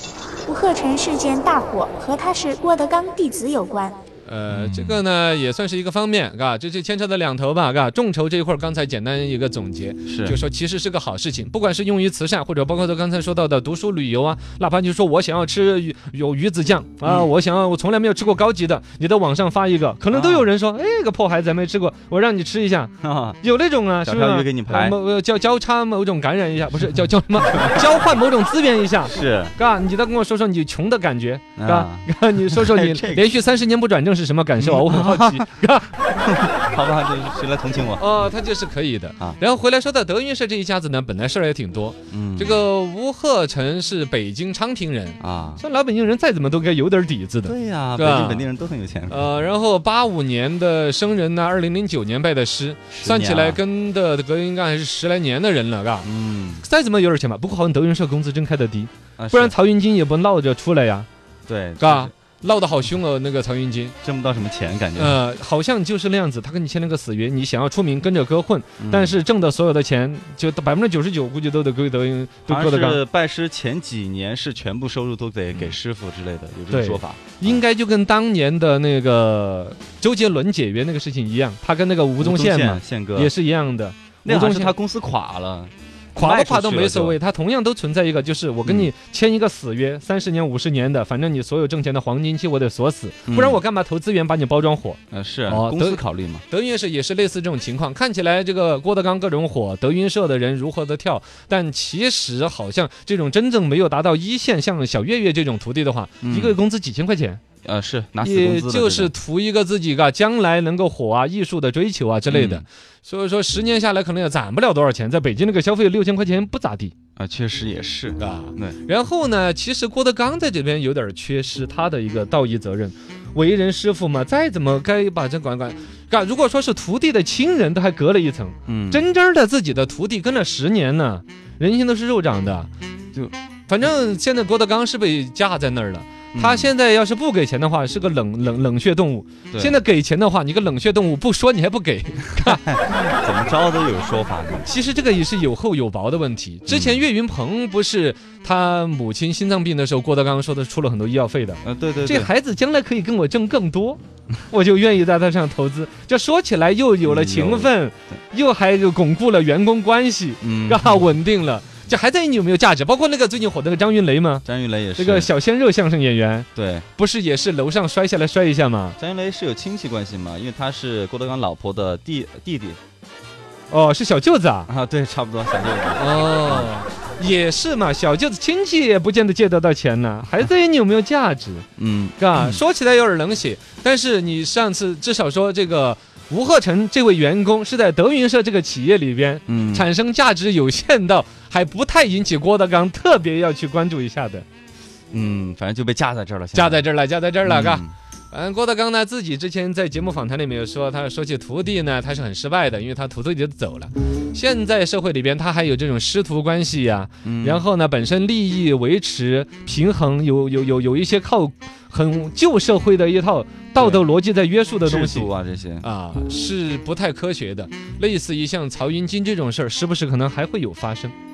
吴鹤臣事件大火和他是郭德纲弟子有关。呃，嗯这个呢也算是一个方面，嘎，这这牵扯到两头吧，嘎。众筹这一块儿刚才简单一个总结，是，就说其实是个好事情，不管是用于慈善，或者包括他刚才说到的读书旅游啊，哪怕就说我想要吃鱼有鱼子酱啊，嗯我想要我从来没有吃过高级的，你在网上发一个，可能都有人说，哎，这个破孩子还没吃过，我让你吃一下， 啊，有那种啊，小是不是条啊？鱼给你排呃某呃交交叉某种感染一下，不是叫 叫什么？交换某种资源一下。是嘎，你再跟我说说你穷的感觉，嘎啊，嘎，你说说 你这个连续三十年不转正是什么感受啊？我很好奇， 嘎，好吧，这谁来同情我？哦，他就是可以的啊。然后回来说到德云社这一家子呢，本来事儿也挺多。嗯，这个吴鹤臣是北京昌平人，啊，像老北京人再怎么都该有点底子的。对呀，对北啊京本地人都很有钱，呃，然后八五年的生人呢，二零零九年拜的师，十算年起来啊，跟的德云干还是十来年的人了，嘎。嗯，再怎么有点钱吧，不过好像德云社工资真开的低，啊不然是曹云金也不闹着出来呀，对，嘎，闹得好凶哦，那个曹云金，挣不到什么钱，感觉，呃，好像就是那样子，他跟你签了个死约，你想要出名跟着哥混，嗯但是挣的所有的钱，就百分之九十九估计都得归德云，都好郭德像纲。是拜师前几年是全部收入都得给师傅之类的，有这种对说法。应该就跟当年的那个周杰伦解约那个事情一样，他跟那个吴宗宪嘛宪哥也是一样的。那吴好像是宗他宪公司垮了，垮卖不出垮都去没了所就谓，他同样都存在一个，就是我跟你签一个死约，三十年、五十年的，反正你所有挣钱的黄金期我得锁死，不然嗯我干嘛投资源把你包装火？呃是哦公德司考虑嘛，德云社也是类似这种情况，看起来这个郭德纲各种火，德云社的人如何的跳，但其实好像这种真正没有达到一线，像小岳岳这种徒弟的话，嗯一个月工资几千块钱，呃是拿死工也资的就是这种图一个自己个将来能够火啊、艺术的追求啊之类的。嗯所以说，十年下来可能也攒不了多少钱，在北京那个消费六千块钱不咋地啊确实也是，啊。对，然后呢，其实郭德纲在这边有点缺失他的一个道义责任。为人师傅嘛，再怎么该把这管管，啊，如果说是徒弟的亲人，都还隔了一层，嗯真真儿的自己的徒弟跟了十年呢，人心都是肉长的，就反正现在郭德纲是被架在那儿了。嗯他现在要是不给钱的话，是个冷冷冷血动物。对现在给钱的话，你个冷血动物不说你还不给，怎么着都有说法的。其实这个也是有厚有薄的问题。之前岳云鹏不是他母亲心脏病的时候，郭德纲说的出了很多医药费的。呃，对对对，这孩子将来可以跟我挣更多， 我就愿意在他身上投资。这说起来又嗯有了情分，又还又巩固了员工关系，嗯，然后稳定了。这还在你有没有价值？包括那个最近火的那个张云雷嘛，张云雷也是那个小鲜肉相声演员，对，不是也是楼上摔下来摔一下吗？张云雷是有亲戚关系嘛，因为他是郭德纲老婆的弟弟弟哦，是小舅子啊。啊，对，差不多，想这个，哦，也是嘛，小舅子亲戚也不见得借得到钱呢，还在于你有没有价值，嗯，嘎、说起来有点冷血，但是你上次至少说这个吴鹤成这位员工是在德云社这个企业里边。嗯产生价值有限到还不太引起郭德纲特别要去关注一下的，嗯，反正就被架在这儿了，现在架在这儿了，架在这儿了，嘎、嗯嗯，郭德纲呢自己之前在节目访谈里面有说，他说起徒弟呢，他是很失败的，因为他徒弟就走了。现在社会里边，他还有这种师徒关系呀、嗯然后呢，本身利益维持平衡，有有有有一些靠很旧社会的一套道德逻辑在约束的东制西度。啊这些，啊，是不太科学的。类似于像曹云金这种事儿，时不时可能还会有发生。